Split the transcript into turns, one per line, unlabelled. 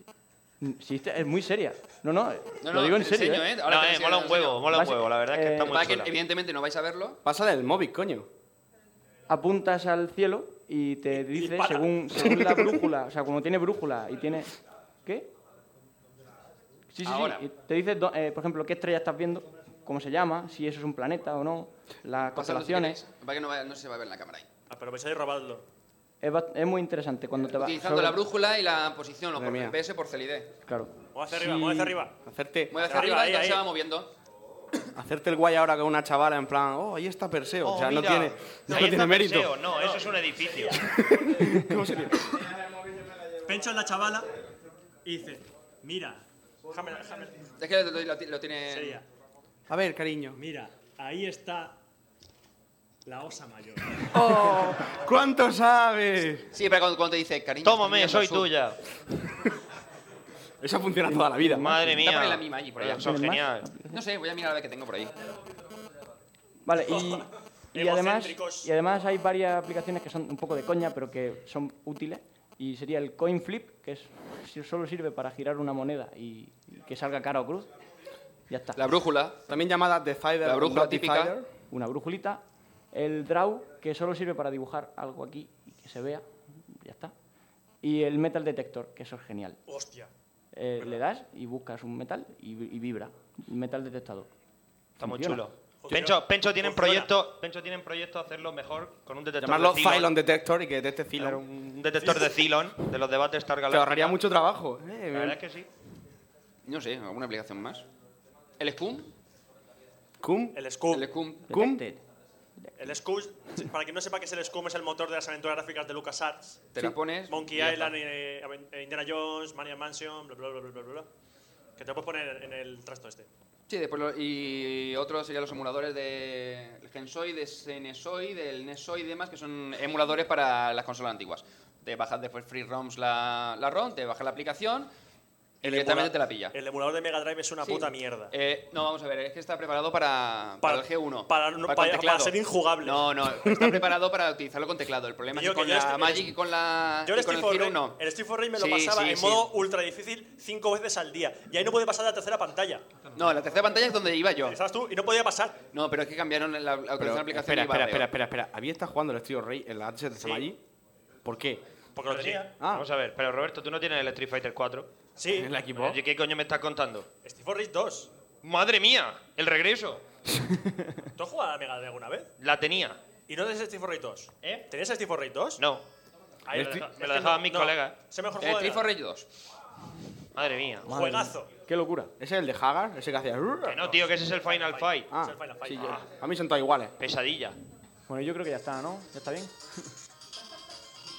mm, Sí, esta es muy seria. No, no,
No,
lo
no,
digo en
te
serio.
enseño, ¿eh?
¿eh?
Ahora
No,
te
eh,
enseño,
mola
te
un
enseño.
huevo, mola un huevo, la verdad es que
eh,
está muy
Para que
chula.
evidentemente no vais a verlo.
pásale el móvil, coño.
apuntas al cielo y te dice
dispara.
según, según la brújula, o sea, como tiene brújula y tiene... ¿Qué? Sí, sí, sí,
Ahora.
y Te dice, do- eh, por ejemplo, qué estrella estás viendo, cómo se llama, si eso es un planeta o no, las
Pasadlo si
constelaciones.
queréis, Para que no, vaya- no se va a ver en la cámara ahí.
Aprovechad y robadlo.
Es, ba- es muy interesante cuando te vas...
Utilizando la brújula y la posición, o
Madre
por
mía.
GPS por CLID.
Claro.
Mueve hacia arriba, mueve hacia arriba.
Hacerte,
Mueve hacia
Arriba,
arriba
ahí,
y ya
ahí.
se va moviendo.
hacerte el guay ahora con una chavala en plan, oh, ahí está Perseo. o sea, no
mira,
tiene, no
ahí
tiene
está
mérito.
Perseo, no, eso es un edificio.
¿Cómo sería?
Pencho en la chavala y dice, mira, eh, déjame, déjame,
Es que lo, lo- lo tiene...
sería,
A ver, cariño.
mira, ahí está la osa mayor.
Oh, ¿Cuánto sabes?
Sí, pero cuando, cuando te dice, cariño...
Tómame,
estoy
soy
mirando sur.
tuya.
Eso funciona toda la vida.
Madre
Está por ahí la
mía.
misma, allí, por allá.
Son
¿Tienen más?
geniales.
No sé, voy a mirar a ver qué tengo por ahí.
Vale, y, y además,
Egocéntricos.
y además hay varias aplicaciones que son un poco de coña, pero que son útiles. Y sería el coin flip, que es, si- solo sirve para girar una moneda y, y que salga cara o cruz. Ya está.
La brújula.
También llamada Decider.
La brújula
Dot
típica.
Decider.
Una brújulita. El draw, que solo sirve para dibujar algo aquí y que se vea. Ya está. Y el metal detector, que eso es genial.
Hostia.
eh, le das y buscas un metal y, vi- y vibra. Metal detectado.
Está muy
Funciona.
chulo. Pencho, Pencho tienen proyecto, Pencho tienen proyecto hacerlo mejor con un detector
Llamarlo
de Cylon.
Cylon Detector y que detecte Cylon.
Claro, un detector de Cylon de los debates Star
Te
Galactica.
ahorraría mucho trabajo. eh.
La verdad es que sí.
No sé, ¿alguna aplicación más? ¿El Scum?
¿Cum?
El Scum.
El Scum.
El Scum, para quien no sepa qué es el Scum, es el motor de las aventuras gráficas de LucasArts.
Te la pones
Monkey
y ya
Island, eh, Aven- eh, Indiana Jones, Mania Mansion, bla, bla, bla, bla, bla, bla. Que te lo puedes poner en el trasto este.
Sí, después lo- y otros serían los emuladores de el Gensoy, de Senesoy, del Nesoy y demás, que son emuladores para las consolas antiguas. Te bajas después free ROMs la, la ROM, te bajas la aplicación y directamente
emula-
te la pilla.
El emulador de Mega Drive es una
Sí.
puta mierda.
Eh, no, vamos a ver, es que está preparado para, para, el G1.
para- no,
con
para-
teclado.
para ser injugable.
No, no, está preparado para utilizarlo con teclado. El problema
Yo que
es que con
yo
la
estoy-
Magic y con la.
Yo
y
el
con
Steve
el
for
Hero
Ray-
no.
el Steve for Ray me lo
Sí,
pasaba
sí,
en
sí.
modo ultra difícil cinco veces al día. Y ahí no podía pasar la tercera pantalla.
No, la tercera pantalla es donde iba yo.
Estabas tú y no podía pasar.
No, pero es que cambiaron la, la
Pero,
autorización de aplicación.
espera,
y iba
espera,
peor.
espera, espera, espera. ¿Había estado jugando el Estudio Rey en la H de Samayi? ¿Por qué?
Porque lo tenía. Ah,
Vamos a ver, pero Roberto, tú no tienes el Street Fighter 4.
Sí.
¿En la equipo? ¿Qué coño me estás contando?
Steve for Ray 2.
¡Madre mía! ¡El regreso!
¿Tú has jugado a la Mega Drive alguna vez?
La tenía.
¿Y no tenías Steve for Ray 2? ¿Eh? ¿Tenías Steve for Ray 2?
No.
Ahí
El
lo
Steve-
deja-
me
es
lo
que
dejaban mis colegas.
Es el mejor
El
juego de
Eh, Street
la-
for Rage 2.
Madre mía.
Juegazo.
Qué locura. ¿Ese es el de Hagar? ¿Ese que hacía?
Que no, tío, que ese es el Final Fight.
Ah,
el Final Fight.
sí,
Ah.
yo- a mí son todos iguales.
Pesadilla.
Bueno, yo creo que ya está, ¿no? ¿Ya está bien?